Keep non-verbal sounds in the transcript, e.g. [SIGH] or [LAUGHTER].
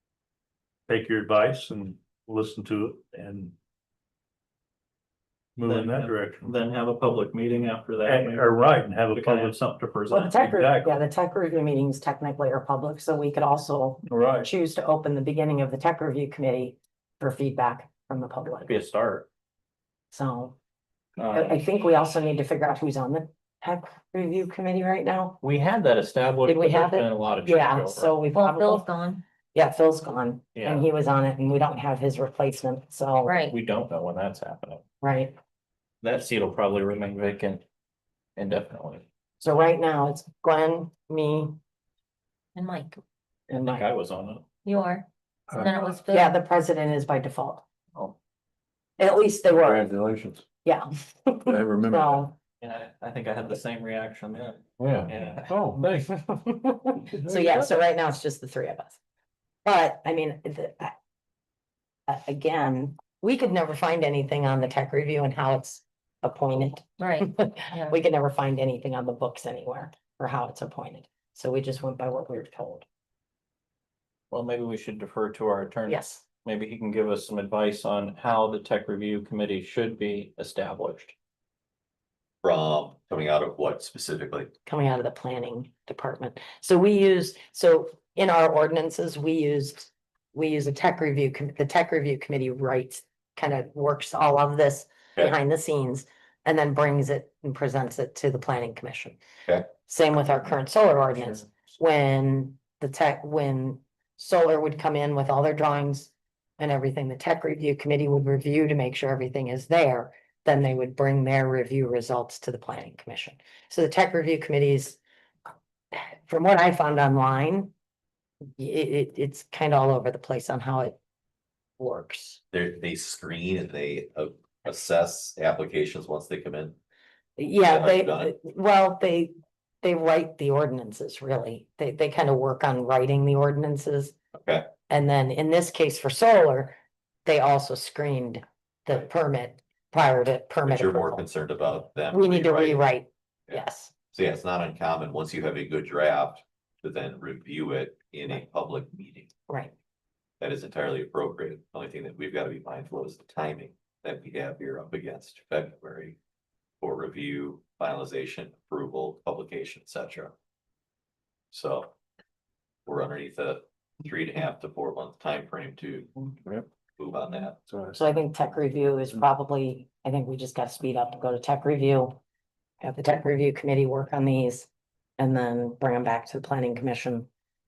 Take your advice and listen to it and. Move in that direction. then have a public meeting after that. And, maybe, or right, and have a To kind of public, have something to Well, the present. tech, review- exactly. yeah, the tech review meetings technically are public, so we could also right, choose to open the beginning of the tech review committee for feedback from the public. Be a start. So I, Uh, I think we also need to figure out who's on the tech review committee right now. we had that established. Did we but there's have it? Been a lot of. Yeah, changeover. so we Well, Phil's probably, gone, yeah, Phil's gone Yeah. and he was on it and we don't have his replacement, so, right, We don't know when that's happening. right. That seat will probably remain vacant indefinitely. So right now it's Glenn, me and Mike, and I think I Mike. was on it. you are, Uh, and then it was Phil. Yeah, the president is by default. Oh. At least they were, Congratulations. yeah, I remember. that. so. And I, I think I had the same reaction then. Yeah. Yeah. Oh, thanks. So yeah, so right now it's just the three of us. But I mean, the, I- a- again, we could never find anything on the tech review and how it's appointed. [LAUGHS] Right, yeah, We could never find anything on the books anywhere for how it's appointed. So we just went by what we were told. [LAUGHS] Well, maybe we should defer to our attorney. Yes, Maybe he can give us some advice on how the tech review committee should be established. From coming out of what specifically? coming out of the planning department. So we use, so in our ordinances, we used, we use a tech review, com- the tech review committee writes, kind of works all of this Okay. behind the scenes and then brings it and presents it to the planning commission. Okay. Same with our current solar ordinance, when the tech, when solar would come in with all their drawings and everything, the tech review committee would review to make sure everything is there. Then they would bring their review results to the planning commission. So the tech review committees, from what I found online, i- it, it's kind of all over the place on how it works. They, they screen and they uh, assess applications once they come in. Yeah, Yeah, they, done th- well, they, they write the ordinances, really. They, they kind of work on writing the ordinances. Okay. And then in this case for solar, they also screened the permit prior to But permit you're more approval. concerned about them. We need to rewriting. rewrite, Yeah. yes, So yeah, it's not uncommon, once you have a good draft, to then review it in a public meeting. right, That is entirely appropriate. The Only thing that we've got to be mindful of is the timing that we have here up against February. For review, finalization, approval, publication, et cetera. So. We're underneath a three and a half to four month time frame to Yep. move on that. So so I think tech review is probably, I think we just got to speed up, go to tech review. Have the tech review committee work on these and then bring them back to the planning commission.